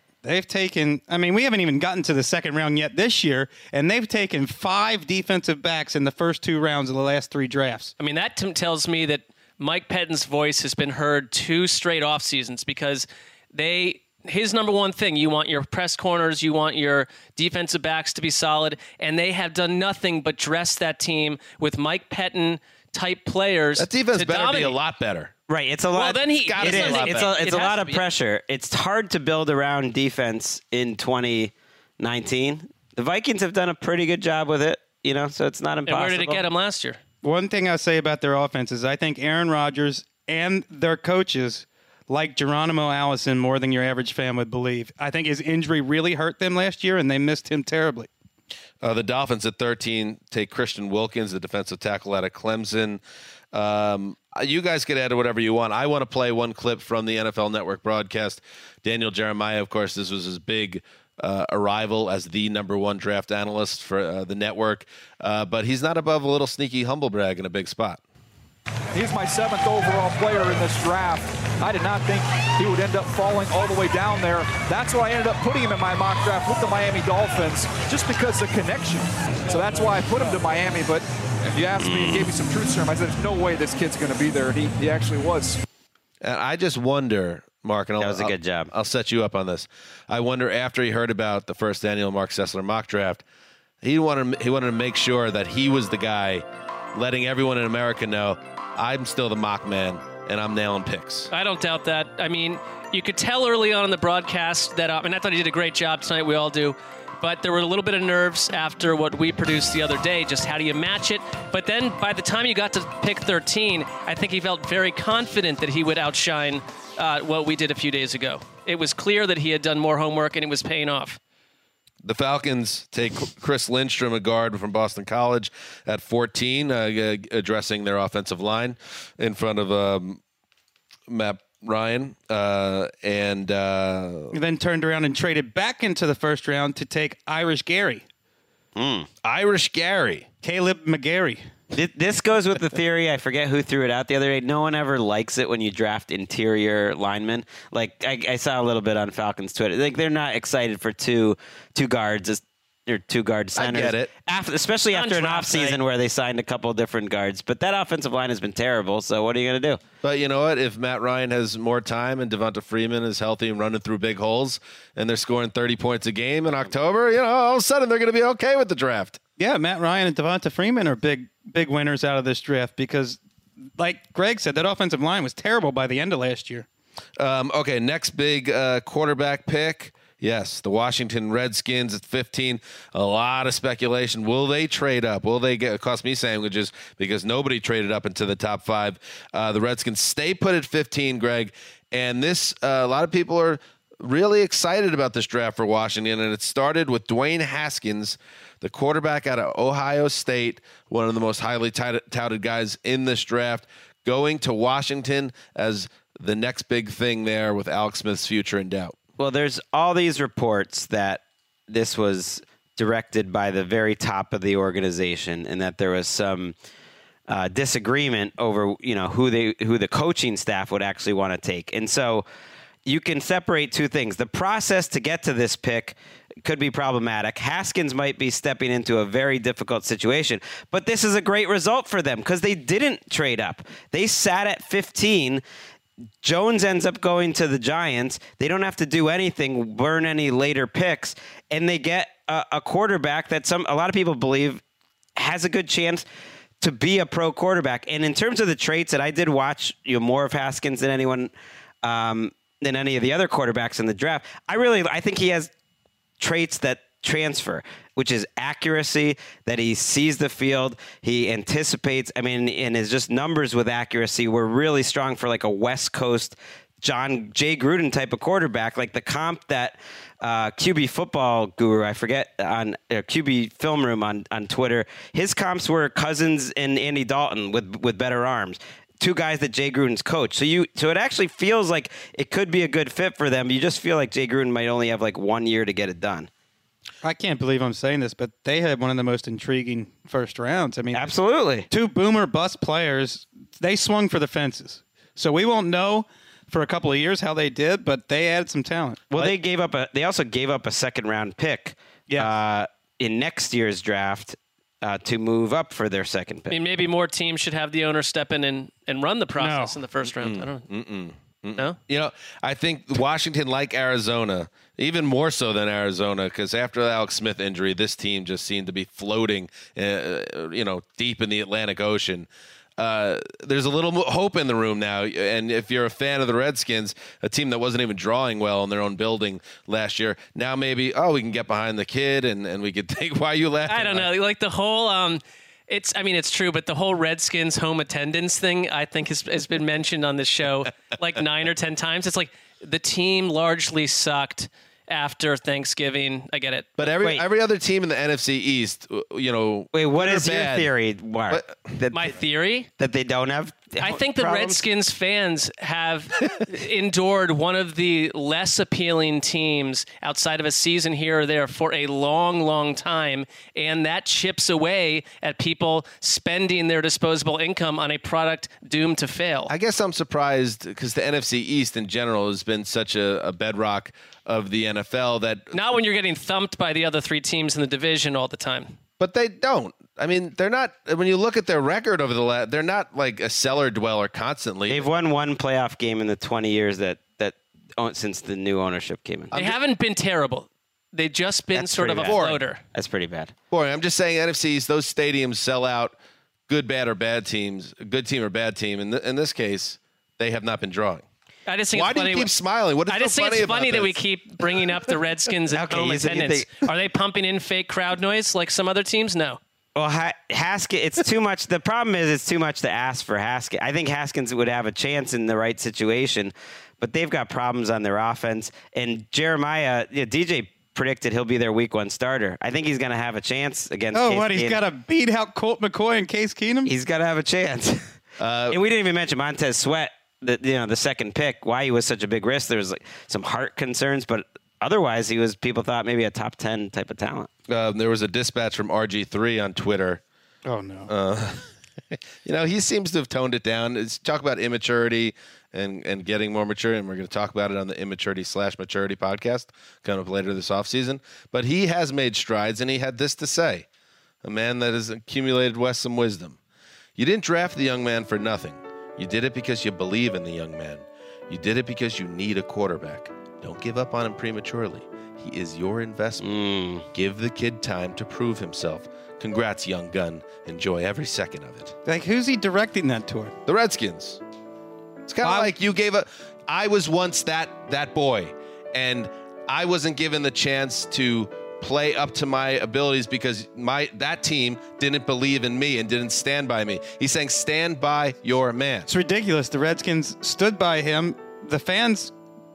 They've taken, I mean, we haven't even gotten to the second round yet this year, and they've taken five defensive backs in the first two rounds of the last three drafts. I mean, that t- tells me that Mike Pettine's voice has been heard two straight off seasons because they his number one thing you want your press corners, you want your defensive backs to be solid, and they have done nothing but dress that team with Mike Pettin type players. that defense to better dominate. be a lot better. Right, it's a lot. well, then he- it it's a lot It's a, it's It a lot of be. pressure. It's hard to build around defense in 2019. The Vikings have done a pretty good job with it, you know, so it's not impossible And impossible. where did it get him last year? One thing I'll say about their offense is I think Aaron Rodgers and their coaches like Geronimo Allison more than your average fan would believe. I think his injury really hurt them last year, and they missed him terribly. Uh, the Dolphins at 13 take Christian Wilkins, the defensive tackle out of Clemson. Um, you guys can add whatever you want. I want to play one clip from the NFL Network broadcast. Daniel Jeremiah, of course, this was his big uh, arrival as the number one draft analyst for uh, the network. Uh, but he's not above a little sneaky humble brag in a big spot. He's my seventh overall player in this draft. I did not think he would end up falling all the way down there. That's why I ended up putting him in my mock draft with the Miami Dolphins, just because of the connection. So that's why I put him to Miami. But if you asked me and gave me some truth serum, I said, there's no way this kid's going to be there. He, he actually was. And I just wonder, Marc, and I'll, That was a I'll- good job. I'll set you up on this. I wonder after he heard about the first annual Marc Sessler mock draft, he wanted he wanted to make sure that he was the guy, letting everyone in America know I'm still the mock man and I'm nailing picks. I don't doubt that. I mean, you could tell early on in the broadcast that, uh, and I thought he did a great job tonight. We all do. But there were a little bit of nerves after what we produced the other day. Just how do you match it? But then by the time you got to pick 13, I think he felt very confident that he would outshine uh, what we did a few days ago. It was clear that he had done more homework and it was paying off. The Falcons take Chris Lindstrom, a guard from Boston College, at 14, uh, addressing their offensive line in front of um, Matt Ryan. Uh, and uh, Then turned around and traded back into the first round to take Irish Gary, Irish Gary. Kaleb McGary. This goes with the theory. I forget who threw it out the other day. No one ever likes it when you draft interior linemen. Like I, I saw a little bit on Falcons Twitter. Like they're not excited for two two guards. It's- or two guard centers. I get it. After, especially after an draft offseason night. where they signed a couple different guards. But that offensive line has been terrible. So what are you going to do? But you know what? If Matt Ryan has more time and Devonta Freeman is healthy and running through big holes, and they're scoring 30 points a game in October, you know, all of a sudden they're going to be okay with the draft. Yeah, Matt Ryan and Devonta Freeman are big big winners out of this draft because, like Gregg said, that offensive line was terrible by the end of last year. Um, okay, next big uh, quarterback pick. Yes, the Washington Redskins at 15. A lot of speculation. Will they trade up? Will they get cost me sandwiches because nobody traded up into the top five? Uh, the Redskins stay put at 15, Gregg. And this, uh, a lot of people are really excited about this draft for Washington. And it started with Dwayne Haskins, the quarterback out of Ohio State, one of the most highly touted touted guys in this draft, going to Washington as the next big thing there with Alex Smith's future in doubt. Well, there's all these reports that this was directed by the very top of the organization, and that there was some uh, disagreement over you know who they who the coaching staff would actually want to take, and so you can separate two things. The process to get to this pick could be problematic. Haskins might be stepping into a very difficult situation, but this is a great result for them because they didn't trade up. They sat at 15. Jones ends up going to the Giants. They don't have to do anything, burn any later picks, and they get a, a quarterback that some a lot of people believe has a good chance to be a pro quarterback. And in terms of the traits that I did watch, you know, more of Haskins than anyone um, than any of the other quarterbacks in the draft. I really I think he has traits that transfer, which is accuracy, that he sees the field, he anticipates. I mean, and his just numbers with accuracy were really strong for like a West Coast Jon Jay Gruden type of quarterback, like the comp that uh, QB football guru, I forget on QB film room on on Twitter. His comps were Cousins and Andy Dalton with with better arms. Two guys that Jay Gruden's coach. So you so it actually feels like it could be a good fit for them. You just feel like Jay Gruden might only have like one year to get it done. I can't believe I'm saying this, but they had one of the most intriguing first rounds. I mean, Absolutely. two boomer bust players, they swung for the fences. So we won't know for a couple of years how they did, but they added some talent. Well, they gave up a. They also gave up a second round pick. Yes. Uh, in next year's draft uh, to move up for their second pick. I pick. mean, maybe more teams should have the owner step in and, and run the process No. in the first round. I don't know. No? You know, I think Washington, like Arizona, even more so than Arizona, because after the Alex Smith injury, this team just seemed to be floating, uh, you know, deep in the Atlantic Ocean. Uh, there's a little hope in the room now, and if you're a fan of the Redskins, a team that wasn't even drawing well in their own building last year, now maybe oh we can get behind the kid and, and we could take why are you laughing? I don't know. Like the whole, um, it's. I mean, it's true, but the whole Redskins home attendance thing, I think, has, has been mentioned on this show like nine or ten times. It's like the team largely sucked after Thanksgiving. I get it. But every Wait. every other team in the NFC East, uh, you know, Wait, what is good your bad, theory, Marc? What- That, My theory. that they don't have. I think the problems? Redskins fans have endured one of the less appealing teams outside of a season here or there for a long, long time. And that chips away at people spending their disposable income on a product doomed to fail. I guess I'm surprised because the NFC East in general has been such a, a bedrock of the NFL that, Not when you're getting thumped by the other three teams in the division all the time. but they don't. I mean, they're not. When you look at their record over the last, they're not like a cellar dweller constantly. They've won one playoff game in the 20 years that that oh, since the new ownership came in. They haven't been terrible. They've just been That's sort of a pretty floater. That's pretty bad. Boy, I'm just saying NFCs. Those stadiums sell out good, bad, or bad teams, good team or bad team. In, th- in this case, they have not been drawing. I just think Why it's do funny. you keep smiling? What is I so just think funny it's funny that we keep bringing up the Redskins and Okay, home you said you attendance. think- Are they pumping in fake crowd noise like some other teams? No. Well, ha- Haskett, it's too much. The problem is, it's too much to ask for Haskett. I think Haskins would have a chance in the right situation, but they've got problems on their offense. And Jeremiah, you know, DJ predicted he'll be their week one starter. I think he's going to have a chance against. Oh, Case what? He's Keenum. got to beat out Colt McCoy and Case Keenum? He's got to have a chance. Uh, and we didn't even mention Montez Sweat. The you know the second pick. Why he was such a big risk? There was like some heart concerns, but otherwise he was. People thought maybe a top ten type of talent. Uh, there was a dispatch from RG3 on Twitter. oh, no. Uh, You know, he seems to have toned it down. It's talk about immaturity and and getting more mature. And we're going to talk about it on the immaturity slash maturity podcast coming up later this offseason. But he has made strides, and he had this to say: a man that has accumulated West some wisdom. You didn't draft the young man for nothing. You did it because you believe in the young man. You did it because you need a quarterback. Don't give up on him prematurely. He is your investment. Mm. Give the kid time to prove himself. Congrats, young gun. Enjoy every second of it. Like, who's he directing that toward? The Redskins. It's kind of like you gave a. I was once that that boy, and I wasn't given the chance to play up to my abilities because my that team didn't believe in me and didn't stand by me. He's saying, stand by your man. It's ridiculous. The Redskins stood by him. The fans,